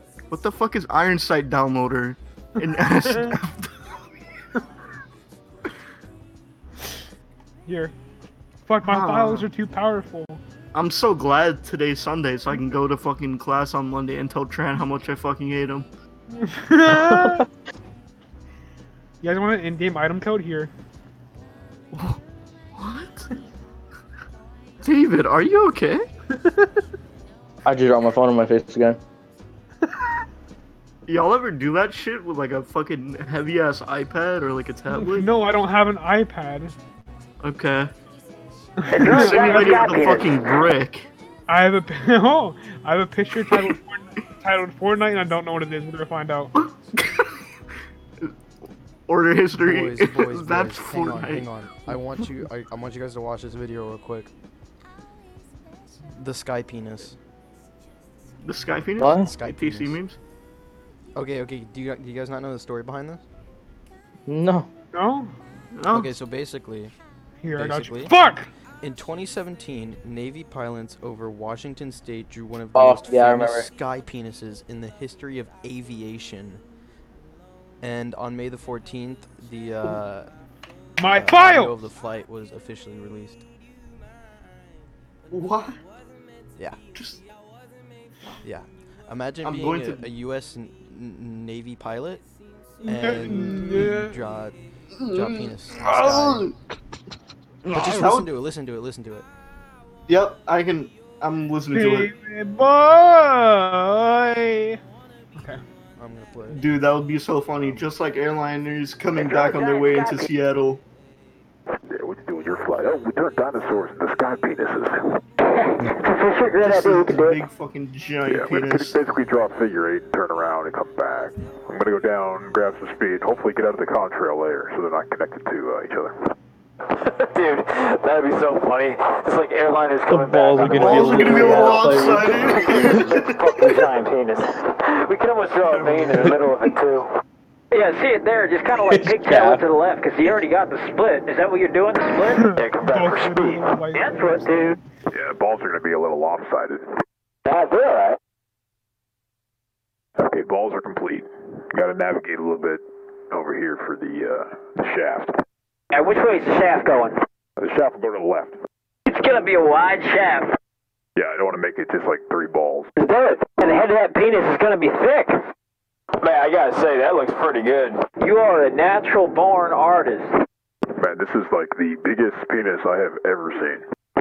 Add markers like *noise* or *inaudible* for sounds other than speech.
What the fuck is Iron Sight downloader? And *laughs* Here. Fuck, my Huh. files are too powerful. I'm so glad today's Sunday, so I can go to fucking class on Monday and tell Tran how much I fucking hate him. you guys want an in-game item code here? What? David, are you okay? I just dropped my phone on my face again. Y'all ever do that shit with like a fucking heavy ass iPad or like a tablet? No, I don't have an iPad. Okay. You're You're right, simulating you're with a right. fucking brick. I have a *laughs* oh, I have a picture titled *laughs* Fortnite, titled Fortnite, and I don't know what it is. We're gonna find out. Order history. Boys, *laughs* boys, That's boys. Hang on, Fortnite. hang on. I want you. I, I want you guys to watch this video real quick. The sky penis. The Sky Phoenix? What? Sky PC penis. memes? Okay, okay. Do you do you guys not know the story behind this? No. No, Oh, Okay, so basically, here I Basically. got you. Fuck. in 2017, Navy pilots over Washington State drew one of the Oh, most yeah, I remember. famous sky penises in the history of aviation. And on May the 14th, the uh, My uh, audio file. of the flight was officially released. What? Yeah. Just Yeah. Imagine I'm being going a, to- a U.S. N- n- Navy *laughs* pilot and Yeah. you draw, draw a penis. in the sky. *laughs* But just listen to it. Listen to it. Listen to it. Yep, I can. I'm listening to it. Baby boy. I'm gonna play. It. Dude, that would be so funny. Just like airliners coming back on their way into Seattle. Yeah, what you do in your flight? Oh, we done dinosaurs and the sky penises. Figure it out Just what we a can do. big fucking giant yeah, we penis. basically draw a figure eight, turn around, and come back. I'm gonna go down, grab some speed, hopefully get out of the contrail layer so they're not connected to uh, each other. Dude, that'd be so funny. It's like airliners coming balls are back. gonna Balls are be a gonna be a little lopsided. *laughs* Time penis. We could almost draw a vein in the middle of it too. Yeah, see it there, just kind of like pigtail it to the left, because you already got the split. Is that what you're doing, *laughs* the split? Yeah, come back for speed. That's what, dude. Yeah, balls are gonna be a little lopsided. Yeah, they're alright. Okay, balls are complete. Gotta navigate a little bit over here for the, uh, the shaft. Yeah, which way is the shaft going? The shaft will go to the left. It's gonna be a wide shaft. Yeah, I don't want to make it just like three balls. There, and the head of that penis is gonna be thick. Man, I gotta say, that looks pretty good. You are a natural born artist. Man, this is like the biggest penis I have ever seen.